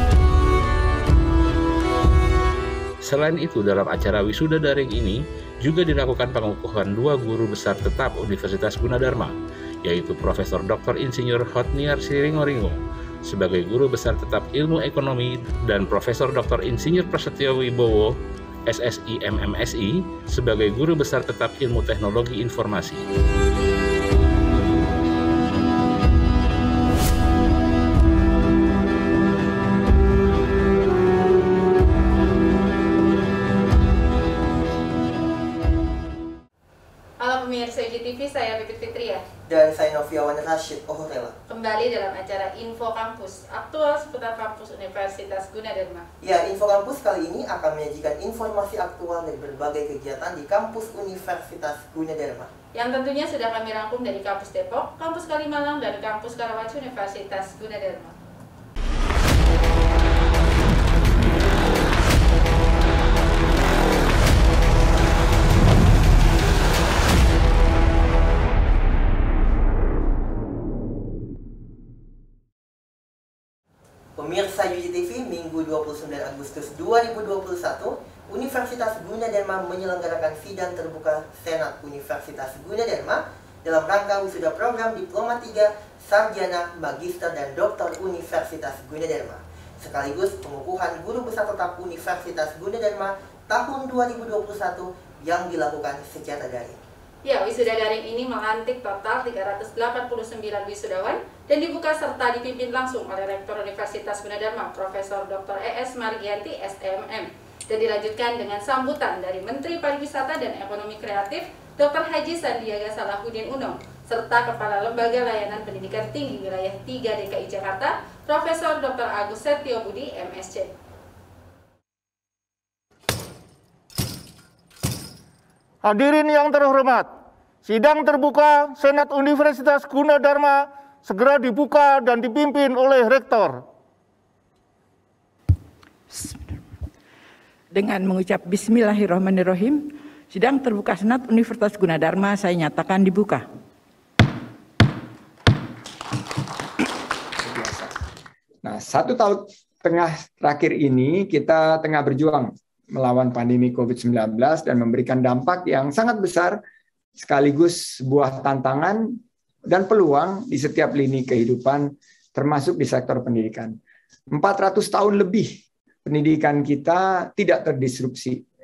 Selain itu, dalam acara wisuda daring ini juga dilakukan pengukuhan dua guru besar tetap Universitas Gunadarma, yaitu Profesor Dr. Insinyur Hotniar Siringoringo sebagai guru besar tetap ilmu ekonomi dan Profesor Dr. Insinyur Prasetyo Wibowo SSI MMSI sebagai guru besar tetap ilmu teknologi informasi. Kembali dalam acara Info Kampus, aktual seputar kampus Universitas Gunadarma. Ya, Info Kampus kali ini akan menyajikan informasi aktual dari berbagai kegiatan di kampus Universitas Gunadarma. Yang tentunya sudah kami rangkum dari kampus Depok, kampus Kalimalang, dan kampus Karawaci Universitas Gunadarma. Pemirsa UJTV, Minggu 29 Agustus 2021, Universitas Gunadarma menyelenggarakan sidang terbuka Senat Universitas Gunadarma dalam rangka wisuda program Diploma 3, Sarjana, Magister, dan Doktor Universitas Gunadarma, sekaligus pengukuhan guru besar tetap Universitas Gunadarma tahun 2021 yang dilakukan secara daring. Ya, wisuda daring ini melantik total 389 wisudawan dan dibuka serta dipimpin langsung oleh Rektor Universitas Gunadarma, Profesor Dr. ES Margianti, STMM. Dan dilanjutkan dengan sambutan dari Menteri Pariwisata dan Ekonomi Kreatif, Dr. Haji Sandiaga Salahuddin Uno, serta Kepala Lembaga Layanan Pendidikan Tinggi Wilayah 3 DKI Jakarta, Profesor Dr. Agus Setio Budi, MSc. Hadirin yang terhormat, sidang terbuka Senat Universitas Gunadarma segera dibuka dan dipimpin oleh Rektor. Dengan mengucap Bismillahirrahmanirrahim, sidang terbuka Senat Universitas Gunadarma saya nyatakan dibuka. Nah, satu tahun tengah terakhir ini kita tengah berjuang melawan pandemi COVID-19 dan memberikan dampak yang sangat besar sekaligus sebuah tantangan dan peluang di setiap lini kehidupan termasuk di sektor pendidikan. 400 tahun lebih pendidikan kita tidak terdisrupsi.